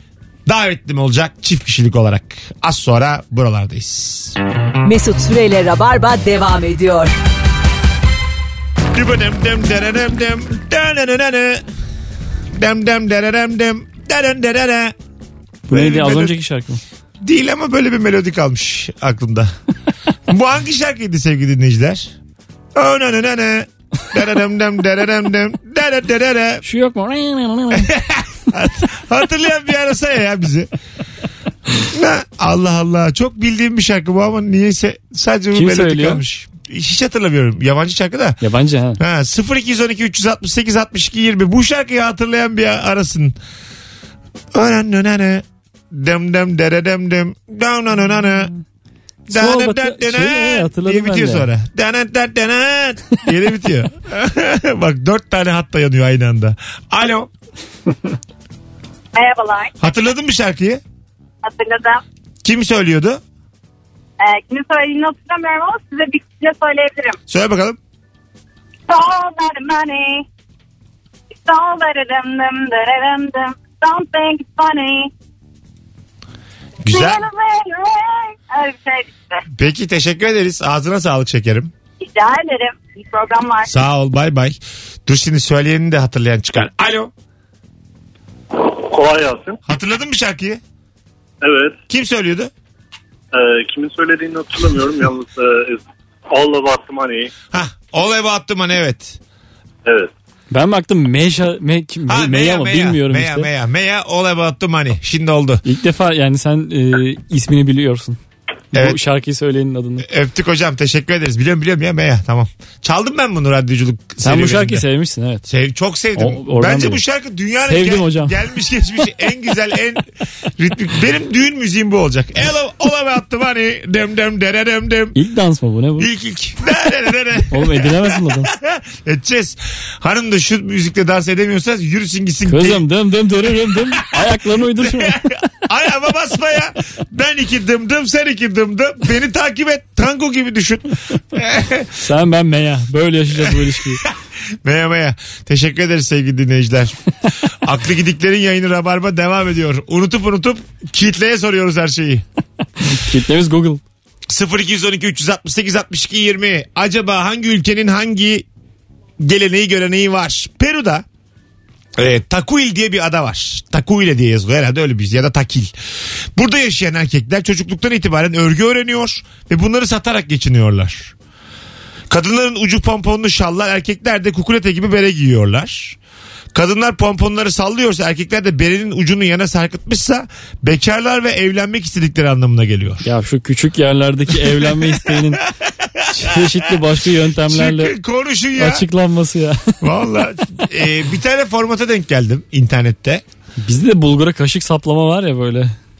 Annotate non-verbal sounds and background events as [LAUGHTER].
davetlim olacak çift kişilik olarak. Az sonra buralardayız. Mesut Süreyle Rabarba devam ediyor. Dübönem dem derenem dem denenenene. Dem dem derenem dem deren derene. Bu Böyle bir neydi az melodi- önceki şarkı mı? Değil ama böyle bir melodi kalmış [LAUGHS] aklımda. Bu hangi şarkıydı sevgili dinleyiciler? Önenenene. Derenem dem derenem dem dere derere. Şu yok mu? [LAUGHS] Hatırlayan bir arasa ya bizi. Ha, Allah Allah çok bildiğim bir şarkı bu ama niyeyse sadece bu Kim melodi söylüyor? kalmış. Hiç hatırlamıyorum. Yabancı şarkı da. Yabancı ha. Ha, 0212 368 62 20 bu şarkıyı hatırlayan bir arasın. Öğrenönene. Dem dem dere dem dem. Dam nan nan nan. Hmm. Sol batı- şey, evet, hatırladım diye ben bitiyor de. sonra. Dana dana dana diye de bitiyor. [LAUGHS] Bak dört tane hat dayanıyor aynı anda. Alo. Merhabalar. Hatırladın mı şarkıyı? Hatırladım. Kim söylüyordu? Ee, kimin söylediğini hatırlamıyorum ama size bir kişiyle söyleyebilirim. Söyle bakalım. It's all that money. It's all that dım dım hani. dırırım hani. dım. Don't think it's funny. Güzel. Öyle bir şey işte. Peki teşekkür ederiz. Ağzına sağlık şekerim. Rica ederim. İyi programlar. Sağ ol bay bay. Dur şimdi söyleyenini de hatırlayan çıkar. Alo. Kolay gelsin. Hatırladın mı şarkıyı? Evet. Kim söylüyordu? E, kimin söylediğini [LAUGHS] hatırlamıyorum. Yalnız e, All About The Money. Ha, All About The Money evet. Evet. Ben baktım Meja, me, kim, Ha, Meya mı bilmiyorum Meya, işte. Meya, Meya All About The Money. Şimdi oldu. İlk defa yani sen e, ismini biliyorsun. Evet. Bu şarkıyı söyleyenin adını. Öptük hocam teşekkür ederiz. Biliyorum biliyorum ya Meya tamam. Çaldım ben bunu radyoculuk Sen bu serüveninde. şarkıyı sevmişsin evet. Sev- çok sevdim. O- oradan Bence bu biliyorum. şarkı dünyanın Sevdim hocam. [LAUGHS] gelmiş geçmiş en güzel en ritmik. Benim düğün müziğim bu olacak. Hello all about the money. Dem dem dere dem dem. İlk dans mı bu ne bu? İlk ilk. [LAUGHS] Dere dere dere. Oğlum edilemez mi bu [LAUGHS] dans? Edeceğiz. Hanım da şu müzikle dans edemiyorsanız yürüsün gitsin. Kızım dım dım dırırım dım. Ayaklarını uydur [LAUGHS] şuna. Ayağıma basma ya. Ben iki dımdım sen iki dımdım. Beni takip et. Tango gibi düşün. Sen ben Meya. Böyle yaşayacağız bu ilişkiyi. Maya maya. Teşekkür ederiz sevgili dinleyiciler. Aklı gidiklerin yayını Rabarba devam ediyor. Unutup unutup kitleye soruyoruz her şeyi. Kitlemiz Google. 0212 368 62 20. Acaba hangi ülkenin hangi geleneği göreneği var? Peru'da e, Takuil diye bir ada var. Takuile diye yazılıyor herhalde öyle bir şey. ya da Takil. Burada yaşayan erkekler çocukluktan itibaren örgü öğreniyor ve bunları satarak geçiniyorlar. Kadınların ucu pomponlu şallar, erkekler de kukulete gibi bere giyiyorlar. Kadınlar pomponları sallıyorsa erkekler de berenin ucunu yana sarkıtmışsa bekarlar ve evlenmek istedikleri anlamına geliyor. Ya şu küçük yerlerdeki [LAUGHS] evlenme isteğinin çeşitli başka yöntemlerle Çıkın konuşun ya. [LAUGHS] açıklanması ya. Valla. Ee, bir tane formata denk geldim internette. [LAUGHS] Bizde de bulgura kaşık saplama var ya böyle.